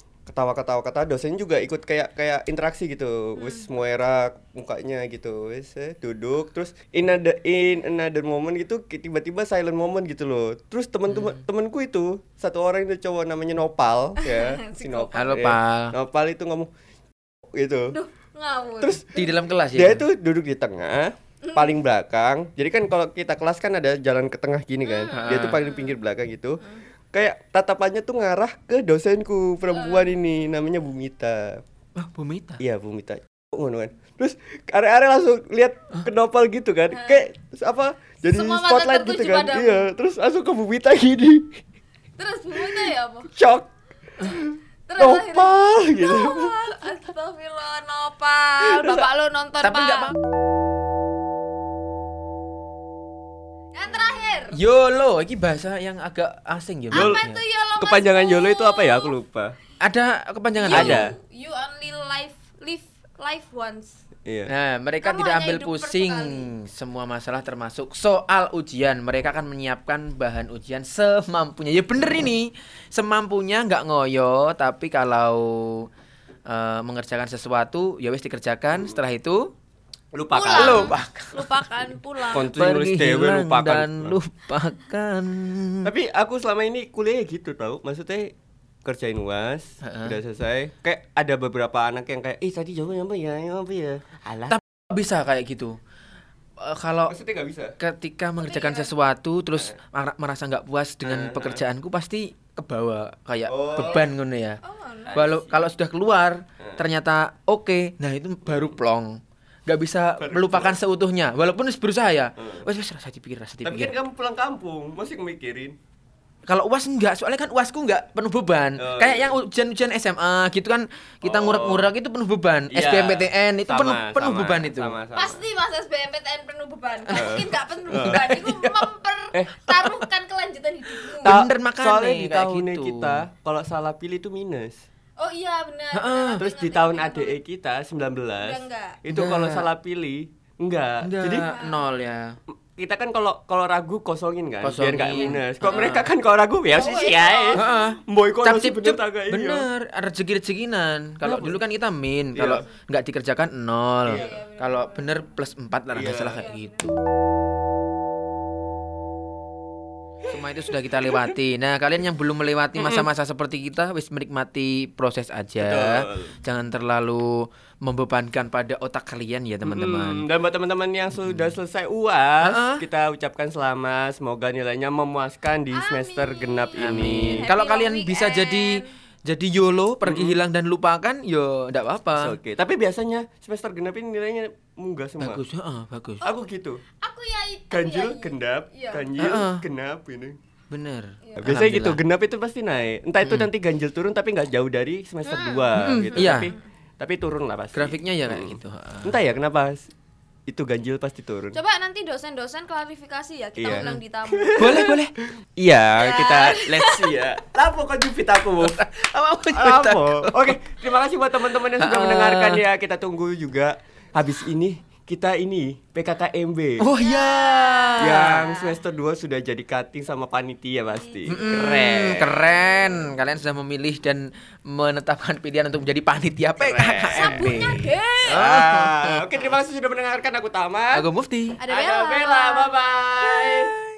ketawa-ketawa kata dosen juga ikut kayak kayak interaksi gitu wis moera mukanya gitu wis eh, duduk terus in ada in another moment gitu ki- tiba-tiba silent moment gitu loh terus temen-temen temenku itu satu orang itu cowok namanya Nopal ya si Nopal Halo, ya. Pal. Nopal itu ngomong gitu Duh, ngawur. terus di dalam kelas ya. dia itu duduk di tengah paling belakang jadi kan kalau kita kelas kan ada jalan ke tengah gini kan dia itu paling pinggir belakang gitu kayak tatapannya tuh ngarah ke dosenku perempuan ini namanya Bumita Wah, Bumita. iya Bumita ngono kan terus area-area langsung lihat ke Nopal gitu kan kayak apa jadi Semua mata spotlight tertuju gitu kan padamu. iya terus langsung ke Bumita gini Terus bumbunya ya apa? shock Terus akhirnya Nopal Iya. gitu Nopal, astagfirullah Nopal. Bapak lo nonton, Tapi nggak Pak. apa- Yang terakhir. Iya. YOLO, ini bahasa yang agak asing ya. Yol- Apa itu YOLO Mas kepanjangan Bu? YOLO itu apa ya aku lupa Ada kepanjangan You, lain? Ada. You only live live life once. iya Nah, mereka Kamu tidak hanya ambil hidup pusing semua masalah termasuk soal ujian. Mereka akan menyiapkan bahan ujian semampunya. Ya bener Iya. ini, semampunya nggak ngoyo. Tapi kalau eh, mengerjakan sesuatu, ya wis dikerjakan. Setelah itu lupakan Pulang. lupakan Lupakan pulang. Continuous dewe hilang lupakan dan lupakan. Hmm. Tapi aku selama ini kuliahnya gitu tau Maksudnya kerjain UAS Heeh. udah selesai kayak ada beberapa anak yang kayak ih tadi jawabannya apa ya yang apa ya alah Tapi bisa kayak gitu. Eh, kalau maksudnya nggak bisa ketika mengerjakan ya, sesuatu terus mar- merasa nggak puas dengan pekerjaanku pasti kebawa Ah. kayak Oh. beban ngono ya. Oh, nice. Walau kalau sudah keluar Ah. ternyata oke, nah itu baru plong. Nggak bisa melupakan seutuhnya walaupun wis berusaha ya. Wes wes rasa dipikir rasa Ah. tapi kan ya. dipikir. kamu pulang kampung masih mikirin Kalau UAS enggak, soalnya kan UASku enggak penuh beban. Oh, Kayak iya. yang ujian-ujian SMA gitu kan Oh. kita ngurek-ngurek itu penuh beban. Iya, SBMPTN itu penuh sama, penuh sama, beban itu. sama, sama. Pasti mas SBMPTN penuh beban. Gak mungkin gak penuh Eh. beban. Itu mempertaruhkan kelanjutan hidupmu. Ta- Bener makanya, soalnya di kayak tahunnya gitu. kita kalau salah pilih itu minus Oh iya benar. terus di tahun ADE kita 19 Udah enggak. itu kalau Enggak. salah pilih enggak, Enggak, jadi nol ya. kita kan kalau kalau ragu kosongin kan biar nggak Kosongin. minus kalau mereka kan kalau ragu ya sih sih ya Heeh. boy kok cap nasi cip bener cip agak ini ya. bener rezeki rezekinan kalau dulu kan kita min Iya. kalau nggak dikerjakan nol kalau bener plus empat lah nggak Iya. salah kayak gitu semua itu sudah kita lewati nah kalian yang belum melewati masa-masa seperti kita wis menikmati proses aja Betul. jangan terlalu membebankan pada otak kalian ya teman-teman Hmm. Ah, Hmm, dan buat teman-teman yang sudah selesai UAS, Heeh. kita ucapkan selamat. Semoga nilainya memuaskan di semester genap ini. Amin. Happy Kalau long kalian bisa weekend. jadi jadi YOLO, pergi hilang dan lupakan, yo enggak apa-apa. Oke, tapi biasanya semester genap ini nilainya munggah semua. Bagus, heeh, bagus. Aku gitu. Aku ya itu. Ganjil, ya, genap, Iya. ganjil, Heeh. genap ini. Bener. Biasanya gitu, genap itu pasti naik. Entah itu nanti ganjil turun tapi nggak jauh dari semester Hmm. 2 gitu. Hmm. Iya. Tapi tapi turun lah pasti. Hmm. Grafiknya ya kayak gitu. heeh. Entah ya kenapa itu ganjil pasti turun. Coba nanti dosen-dosen klarifikasi ya kita Iya. undang di tamu. boleh boleh Iya, Ya. kita let's see ya. Lapo kok jupit aku, Bu? apa mau cerita? Lapo. Oke, terima kasih buat teman-teman yang sudah Ah. mendengarkan ya. Kita tunggu juga habis ini kita ini PKKMB. oh ya Yang semester 2 sudah jadi cutting sama panitia pasti. Keren. Hmm, keren kalian sudah memilih dan menetapkan pilihan untuk menjadi panitia PKKMB Sabunnya deh. Ah, Oke, terima kasih sudah mendengarkan aku Taman. Aku Mufti Ada Ada Bella. Bella. Bye-bye.